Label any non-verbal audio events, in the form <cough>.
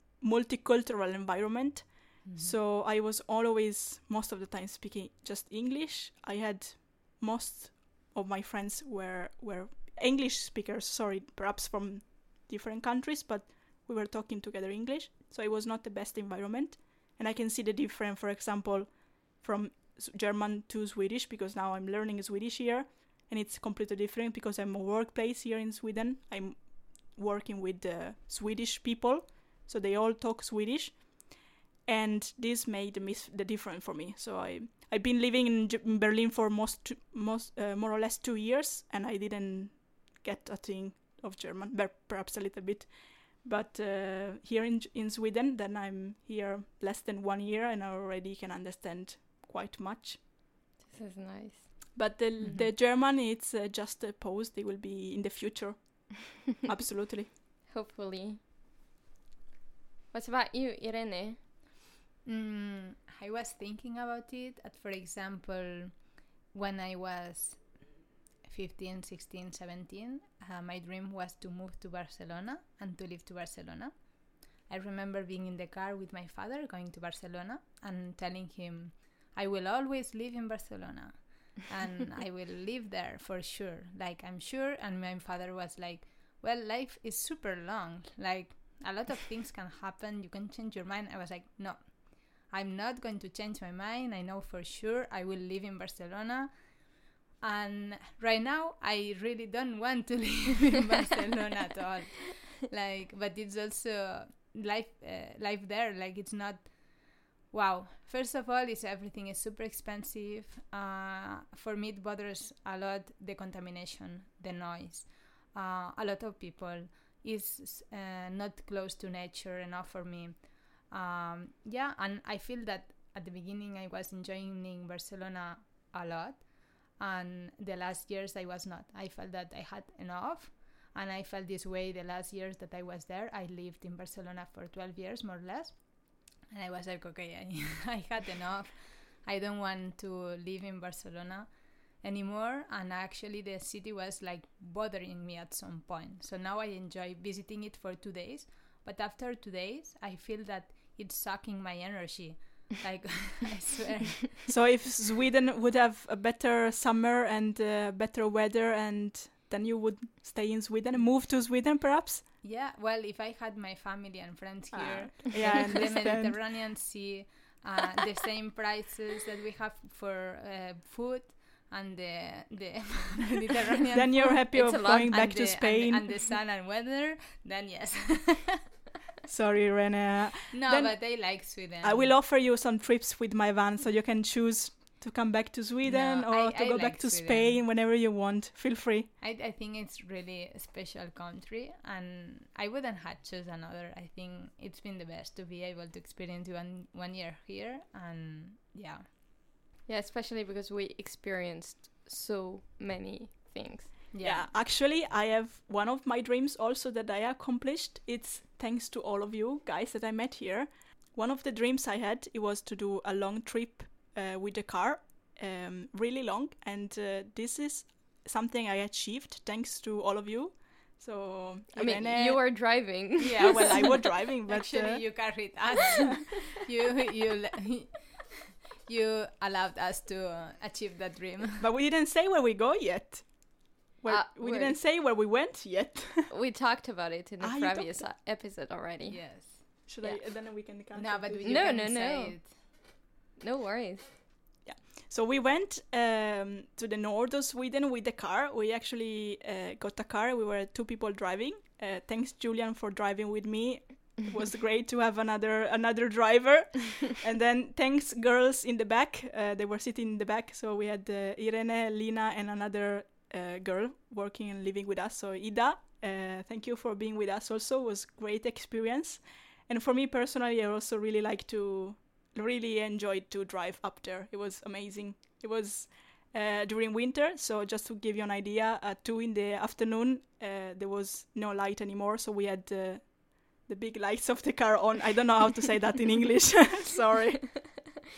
multicultural environment. Mm-hmm. So I was always most of the time speaking just English. I had most of my friends were were English speakers, sorry, perhaps from different countries, but we were talking together English. So it was not the best environment. And I can see the difference, for example, from German to Swedish because now I'm learning Swedish here and it's completely different because I'm a workplace here in Sweden. I'm working with uh, Swedish people, so they all talk Swedish and this made the, mis- the difference for me. So I I've been living in, J- in Berlin for most most uh, more or less two years, and I didn't get a thing of German, perhaps a little bit. But uh, here in in Sweden, then I'm here less than one year, and I already can understand quite much. This is nice. But the Mhm. the German, it's uh, just a pause. It will be in the future. <laughs> Absolutely. Hopefully. What about you, Irene? Mm, I was thinking about it. At, for example, when I was 15, 16, 17, uh, my dream was to move to Barcelona and to live to Barcelona. I remember being in the car with my father going to Barcelona and telling him, I will always live in Barcelona and <laughs> I will live there for sure. Like, I'm sure. And my father was like, Well, life is super long. Like, a lot of things can happen. You can change your mind. I was like, No, I'm not going to change my mind. I know for sure I will live in Barcelona. And right now, I really don't want to <laughs> live in Barcelona at all. <laughs> Like, but it's also life, uh, life there. Like, it's not. Wow. First of all, is everything is super expensive. Uh, for me, it bothers a lot the contamination, the noise. Uh, a lot of people is uh, not close to nature enough for me um, yeah and i feel that at the beginning i was enjoying barcelona a lot and the last years i was not i felt that i had enough and i felt this way the last years that i was there i lived in barcelona for 12 years more or less and i was like okay i, <laughs> I had enough. I don't want to live in barcelona anymore. And actually the city was like bothering me at some point. So now i enjoy visiting it for two days. But after two days i feel that it's sucking my energy. Like <laughs> i swear. <laughs> So if Sweden would have a better summer and uh, better weather, and then you would stay in Sweden, move to Sweden, perhaps. Yeah well if i had my family and friends Ah, here <laughs> yeah, I <laughs> the mediterranean sea uh, the same prices that we have for uh, food and the the <laughs> Mediterranean. then you're happy of going back the- to and the- Spain. and the, sun and weather. Then yes. Sorry, Rene. no, Then but I like Sweden. I will offer you some trips with my van, so you can choose to come back to Sweden No, or I- to I go like back to Sweden. Spain whenever you want. Feel free. I, I think it's really a special country and I wouldn't have chosen another. I think it's been the best to be able to experience one one year here and yeah. Yeah, especially because we experienced so many things. Yeah. actually, I have one of my dreams also that I accomplished. It's thanks to all of you guys that I met here. One of the dreams I had it was to do a long trip uh, with the car, um, really long, and uh, this is something I achieved thanks to all of you. So I mean, Irene- you were driving. yeah, well, I was <laughs> driving, but Actually, uh, you carried us. <laughs> you you <laughs> you allowed us to uh, achieve that dream. but we didn't say where we go yet. Where, Ah, we where- didn't say where we went yet. we talked about it in the Ah, previous uh, episode already. yes. Should Yeah. I? Then we can. No, but this. you No, can no, say no. it. No worries. Yeah. So we went um, to the north of Sweden with the car. We actually uh, got a car. We were two people driving. Uh, thanks, Julian, for driving with me. It was <laughs> great to have another another driver. and then thanks, girls in the back. Uh, they were sitting in the back. So we had uh, Irene, Lina, and another uh, girl working and living with us. So Ida, uh, thank you for being with us. Also, it was great experience. And for me personally, I also really like to really enjoyed to drive up there. It was amazing. It was uh, during winter, so just to give you an idea, at two in the afternoon, uh, there was no light anymore, so we had uh, the big lights of the car on. I don't know how to say that in English. <laughs> Sorry.